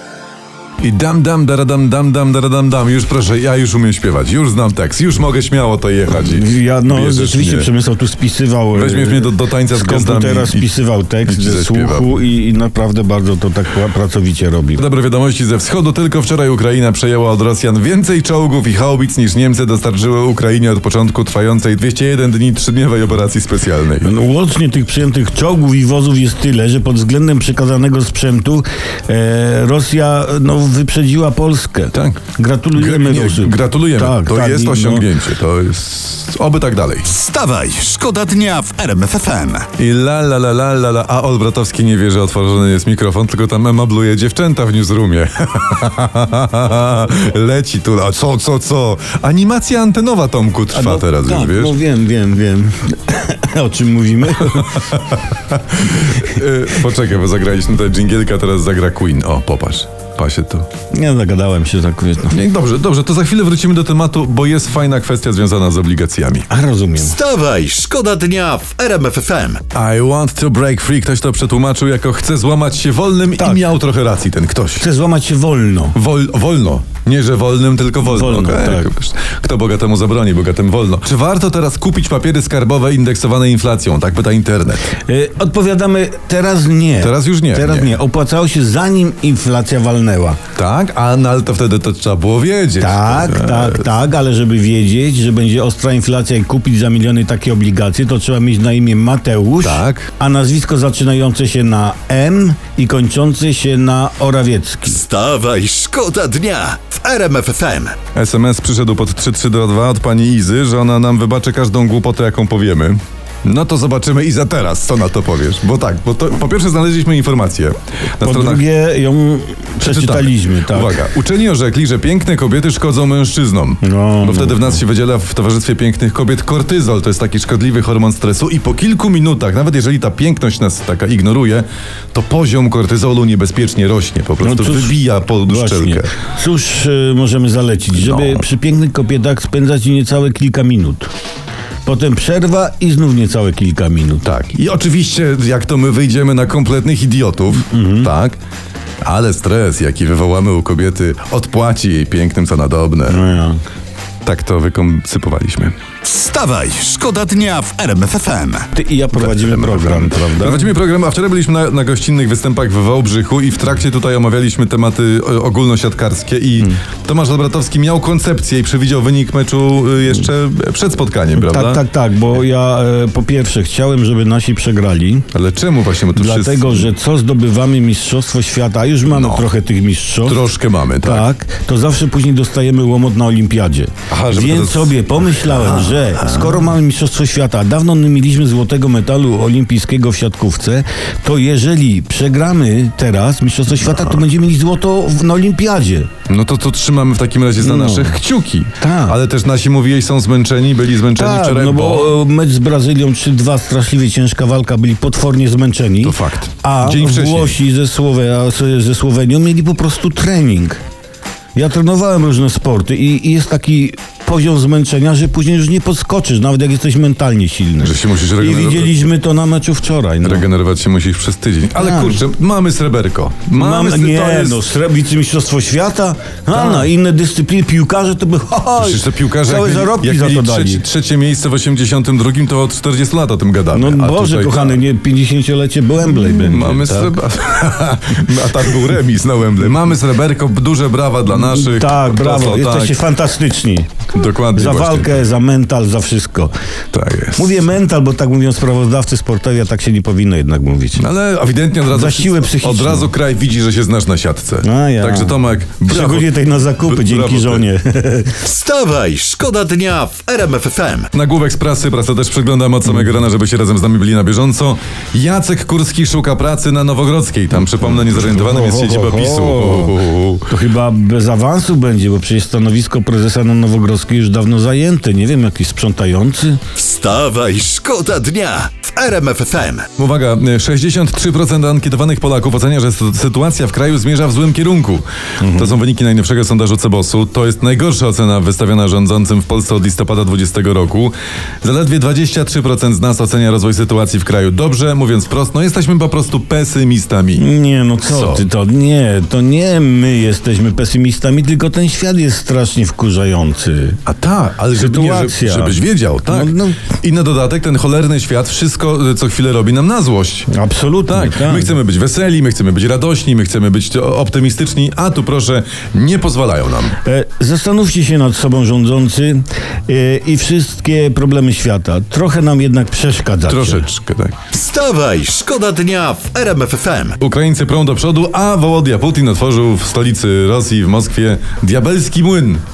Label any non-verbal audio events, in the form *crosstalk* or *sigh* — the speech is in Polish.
I dam, dam, daradam, dam, dam, daradam, dam. Już proszę, ja już umiem śpiewać, już znam tekst, już mogę śmiało to jechać. i Ja, no bierzesz rzeczywiście mnie. Przemysław tu spisywał. e, Weźmiesz mnie do- do tańca z z gwiazdami komputera i- spisywał tekst i ci ze zaśpiewam. słuchu i, i naprawdę bardzo to tak pra- pracowicie robi. Dobre wiadomości ze wschodu. Tylko wczoraj Ukraina przejęła od Rosjan więcej czołgów i haubic niż Niemcy dostarczyły Ukrainie od początku trwającej 201 dni trzydniowej operacji specjalnej. No, łącznie tych przyjętych czołgów i wozów jest tyle, że pod względem przekazanego sprzętu e, Rosja no, wyprzedziła Polskę. Tak. Gratulujemy Nie, Rosji. gratulujemy. Tak, to tak, i jest no, osiągnięcie. To jest... Oby tak dalej. Wstawaj, szkoda dnia w RMFFM. I la la la la la la, a Olbratowski nie wie, że otworzony jest mikrofon, tylko tam emabluje dziewczęta w newsroomie. *laughs* Leci tu, a co, co, co? Animacja antenowa Tomku A trwa no, teraz tak, już, wiesz? No wiem, wiem, wiem. *laughs* o czym *laughs* mówimy? Y, Poczekaj, bo zagraliśmy tę dżingielkę, teraz zagra Queen. O, popatrz, pasie to. Nie zagadałem się tak, wiesz, no. Nie, Dobrze, dobrze, to za chwilę wrócimy do tematu, bo jest fajna kwestia związana z obligacjami. A rozumiem. Wstawaj, szkoda dnia w RMFFM. I want to break free, ktoś to przetłumaczył jako chce złamać się wolnym i Tak. miał trochę racji ten ktoś. Chcę złamać się wolno. Wol, wolno. Nie, że wolnym, tylko wolno. Wolno, Okej. tak. Kto bogatemu zabroni, bogatym wolno. Czy warto teraz kupić papiery skarbowe indeksowane inflacją? Tak pyta internet. Y, Odpowiadamy teraz nie. Teraz już nie, Teraz nie. nie. Opłacało się zanim inflacja walnęła. Tak? A no, ale to wtedy to trzeba było wiedzieć. E, Tak, tak, tak, ale żeby wiedzieć, że będzie ostra inflacja i kupić za miliony takie obligacje, to trzeba mieć na imię Mateusz, Tak. a nazwisko zaczynające się na M i kończące się na Orawiecki. Wstawaj, szkoda dnia w RMFFM. SMS przyszedł pod 3322 od pani Izy, że ona nam wybaczy każdą głupotę, jaką powiemy. No to zobaczymy Iza teraz, co na to powiesz. Bo tak, bo to, po pierwsze znaleźliśmy informację. Na Po drugie ją przeczytaliśmy, tak. Uwaga, uczeni orzekli, że piękne kobiety szkodzą mężczyznom. No, bo wtedy no, w nas się wydziela w towarzystwie pięknych kobiet kortyzol, to jest taki szkodliwy hormon stresu i po kilku minutach, nawet jeżeli ta piękność nas taka ignoruje, to poziom kortyzolu niebezpiecznie rośnie, po prostu No cóż, wybija poduszczelkę. Właśnie. Cóż y, możemy zalecić? Żeby No. przy pięknych kobietach spędzać niecałe kilka minut. Potem przerwa i znów niecałe kilka minut. Tak. I oczywiście, jak to my wyjdziemy na kompletnych idiotów, Mhm. tak? Ale stres, jaki wywołamy u kobiety, odpłaci jej pięknym co nadobne. No ja. Tak to wykoncypowaliśmy. Wstawaj, szkoda dnia w RMFFM. Ty i ja prowadzimy program, prawda? Prowadzimy program, a wczoraj byliśmy na, na gościnnych występach w Wałbrzychu i w trakcie tutaj omawialiśmy tematy e, ogólnosiatkarskie i Hmm. Tomasz Dobratowski miał koncepcję i przewidział wynik meczu e, jeszcze przed spotkaniem, prawda? Tak, tak, tak, bo ja e, po pierwsze chciałem, żeby nasi przegrali. Ale czemu właśnie? Bo tu Dlatego, że co zdobywamy Mistrzostwo Świata, a już mamy No. trochę tych mistrzostw, troszkę mamy, tak? tak, to zawsze później dostajemy łomot na Olimpiadzie. Aha, żeby Więc to- sobie pomyślałem, że skoro mamy Mistrzostwo Świata, a dawno nie mieliśmy złotego metalu olimpijskiego w siatkówce, to jeżeli przegramy teraz Mistrzostwo Świata, to będziemy mieli złoto w, na Olimpiadzie. No to to trzymamy w takim razie za No. naszych kciuki. Tak. Ale też nasi mówili, są zmęczeni, byli zmęczeni Tak, wczoraj, no bo e, mecz z Brazylią 3-2, straszliwie ciężka walka, byli potwornie zmęczeni. To fakt. A Dzień wcześniej. Włosi ze, Słowe, a z- ze Słowenią mieli po prostu trening. Ja trenowałem różne sporty i, i jest taki poziom zmęczenia, że później już nie podskoczysz, nawet jak jesteś mentalnie silny. Że się musisz I regenerować. widzieliśmy to na meczu wczoraj. No. Regenerować się musisz przez tydzień. Ale Tak. kurczę, mamy sreberko. Mamy, Mam, sre- nie, to jest... Tak. no, sre- wicemistrzostwo świata, a na inne dyscypliny, piłkarze to by... *laughs* ho, ho, Przecież te piłkarze, całe jak mieli, zarobki jak za to mieli dali. trzecie, trzecie miejsce w 82, to od 40 lat o tym gadamy. No A Boże, tutaj- tak. kochany, nie 50-lecie Wembley będzie. Mamy tak? srebra... *laughs* A tak był remis na Wembley. Mamy sreberko, duże brawa dla naszych. Tak, brawo, To, jesteście fantastyczni. Dokładnie Za właśnie. walkę, za mental, za wszystko. Tak jest. Mówię mental, bo tak mówią sprawozdawcy sportowi, a tak się nie powinno jednak mówić. Ale ewidentnie od razu, Za siłę psychiczną. od razu kraj widzi, że się znasz na siatce. A ja. Także Tomek, brawo. Szczególnie tej na zakupy, Bra- brawo dzięki ty. żonie. Wstawaj, szkoda dnia w RMFFM. Nagłówek z prasy, prasa też przeglądam od samego rana, żeby się razem z nami byli na bieżąco. Jacek Kurski szuka pracy na Nowogrodzkiej. Tam, przypomnę, niezorientowanym jest siedziba PiSu. To chyba bez awansu będzie, bo przecież stanowisko prezesa na Polski już dawno zajęte. Nie wiem, jakiś sprzątający. Wstawaj, szkoda dnia w RMFFM. Uwaga, 63% ankietowanych Polaków ocenia, że sy- sytuacja w kraju zmierza w złym kierunku. To są wyniki najnowszego sondażu Cebosu. To jest najgorsza ocena wystawiona rządzącym w Polsce od listopada 2020 roku. Zaledwie 23% z nas ocenia rozwój sytuacji w kraju dobrze, mówiąc wprost, no jesteśmy po prostu pesymistami. Nie, no co, Co? ty to? Nie, to nie my jesteśmy pesymistami, tylko ten świat jest strasznie wkurzający. A tak, ale żeby nie, Sytuacja. że- żebyś wiedział, tak. No, no. I na dodatek ten cholerny świat wszystko y, co chwilę robi nam na złość. Absolutnie. Tak, my chcemy być weseli, my chcemy być radośni, my chcemy być o- optymistyczni, a tu proszę, nie pozwalają nam. E, Zastanówcie się nad sobą rządzący e, i wszystkie problemy świata. Trochę nam jednak przeszkadzacie. Troszeczkę, tak. Wstawaj, szkoda dnia w RMFFM. Ukraińcy prą do przodu, a Wołodia Putin otworzył w stolicy Rosji, w Moskwie, diabelski młyn.